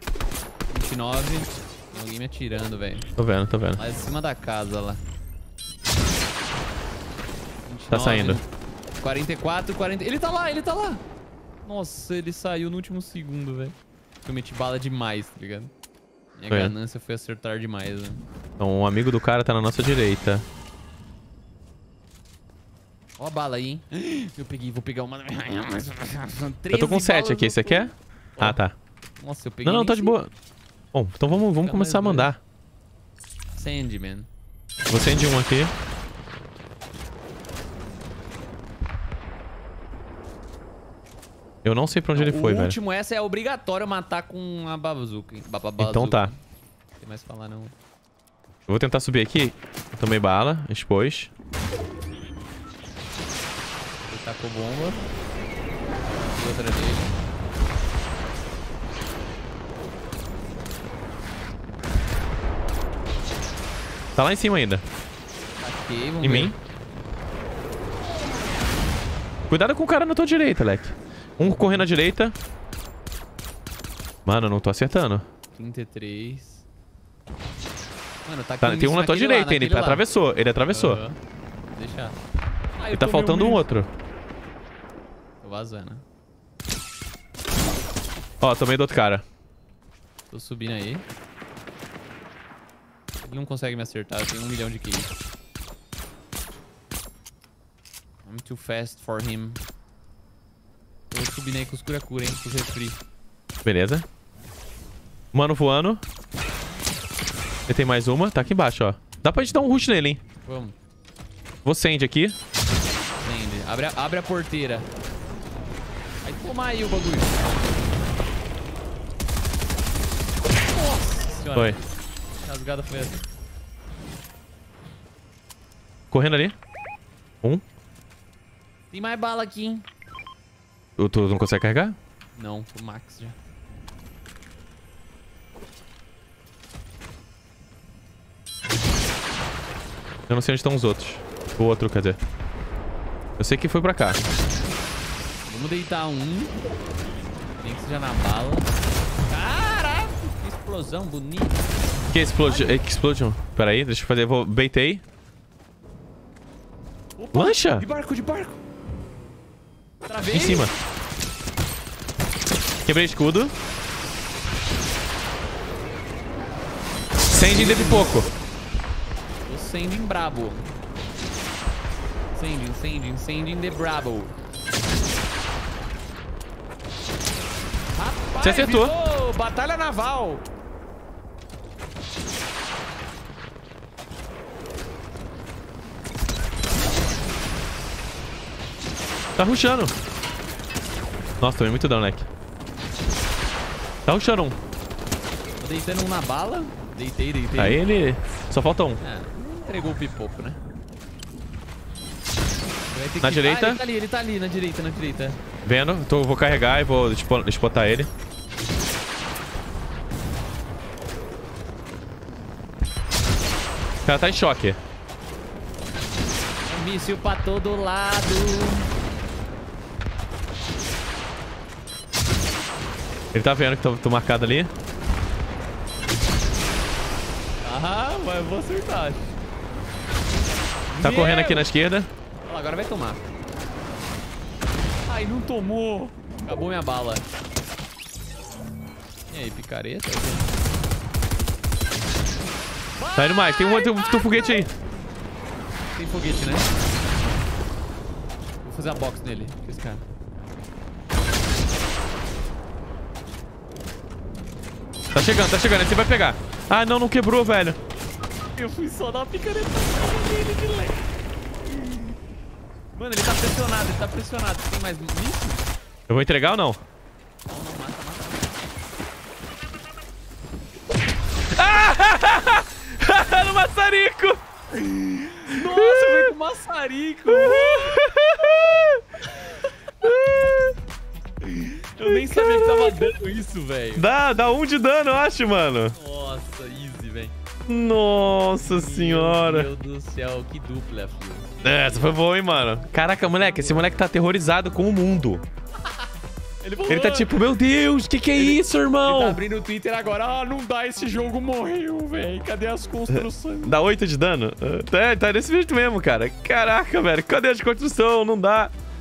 29. Tem alguém me atirando, velho. Tô vendo, tô vendo. Lá em cima da casa, lá. Tá 29, saindo. 44, 40. Ele tá lá, ele tá lá. Nossa, ele saiu no último segundo, velho. Eu meti bala demais, tá ligado? Minha Foi. ganância foi acertar demais, né? Então, um amigo do cara tá na nossa direita. Ó a bala aí, hein? Eu peguei, vou pegar uma. Eu tô com 7 aqui, você quer? Ah, tá. Nossa, eu peguei. Não, não, tá de boa. Bom, então vamos, vamos Fica começar a mandar. Sandman. Vou acender um aqui. Eu não sei pra onde ele o foi, velho. último, essa é obrigatório matar com a bazuca. Ba- ba- Então tá. Não tem mais falar, não. Eu vou tentar subir aqui. Tomei bala, expôs. Ele tacou bomba. E outra dele. Tá lá em cima ainda. Vamos Em ver. mim. Cuidado com o cara na tua direita, Leque. Um correndo à direita. Mano, eu não tô acertando. 33. Mano, tá, Tá, tem um na tua direita, lá, ele lá. atravessou. Ele atravessou. Aham. Deixa. Ah, E tá faltando um outro. Tô vazando. Ó, tomei do outro cara. Tô subindo aí. Ele não consegue me acertar, eu tenho um milhão de kills. I'm too fast for him. Tô subindo aí com os cura-cura, hein, com os refri. Beleza. Mano voando. E tem mais uma. Tá aqui embaixo, ó. Dá pra gente dar um rush nele, hein? Vamos, Vou send aqui. acende. Abre a, abre a porteira. Vai tomar aí o bagulho. Nossa senhora. Foi. A rasgada foi essa. Correndo ali. Um. Tem mais bala aqui, hein? Tu, tu não consegue carregar? Não, o Max já. Eu não sei onde estão os outros. O outro, quer dizer. Eu sei que foi pra cá. Vamos deitar um. Nem que seja na bala. Caraca, que explosão bonita. Que explosion? Explosion. Pera aí, deixa eu fazer. Vou beitei. Opa, Lancha? De barco, de barco. Travei. Em cima. Quebrei escudo. Sending teve pouco. Tô sending brabo. Sending, sending, sending the brabo. Rapaz, Você acertou. virou batalha naval. Tá rushando. Nossa, tomei muito dano, Leque. Tá rushando um. Tô deitando um na bala. Deitei, deitei. Aí ele... Só falta um. É, entregou o pipoco, né? Na que- direita? Ah, ele tá ali, ele tá ali, na direita, na direita. Vendo. Então, vou carregar e vou espo- espotar ele. O cara tá em choque. Míssil pra todo lado. Ele tá vendo que tô, tô marcado ali. Ah, mas eu vou acertar. Tá correndo aqui na esquerda. Agora vai tomar. Ai, não tomou. Acabou minha bala. E aí, picareta? Tá indo mais. Tem um outro um foguete aí. Tem foguete, né? Vou fazer a box nele, esse cara. Tá chegando, tá chegando. Aí você vai pegar. Ah, não, não quebrou, velho. Eu fui só dar uma picareta nele de leve. Mano, ele tá pressionado, ele tá pressionado. Tem mais isso? Eu vou entregar ou não? Não, não, mata, mata. no maçarico! Nossa, veio com maçarico. Eu nem sabia que tava dando isso, velho. Dá, dá um de dano, eu acho, mano. Nossa, easy, velho. Nossa senhora. Meu Deus do céu, que dupla, filho. Essa foi boa, hein, mano. Caraca, moleque, esse moleque tá aterrorizado com o mundo. Ele, Ele tá "Ah, tipo, meu Deus, que que é isso, Ele tá irmão? abrindo o Twitter agora. Ah, não dá, esse jogo morreu, velho. Cadê as construções? Dá 8 de dano? É, tá nesse vídeo mesmo, cara. Caraca, velho. Cadê as construção? Não dá.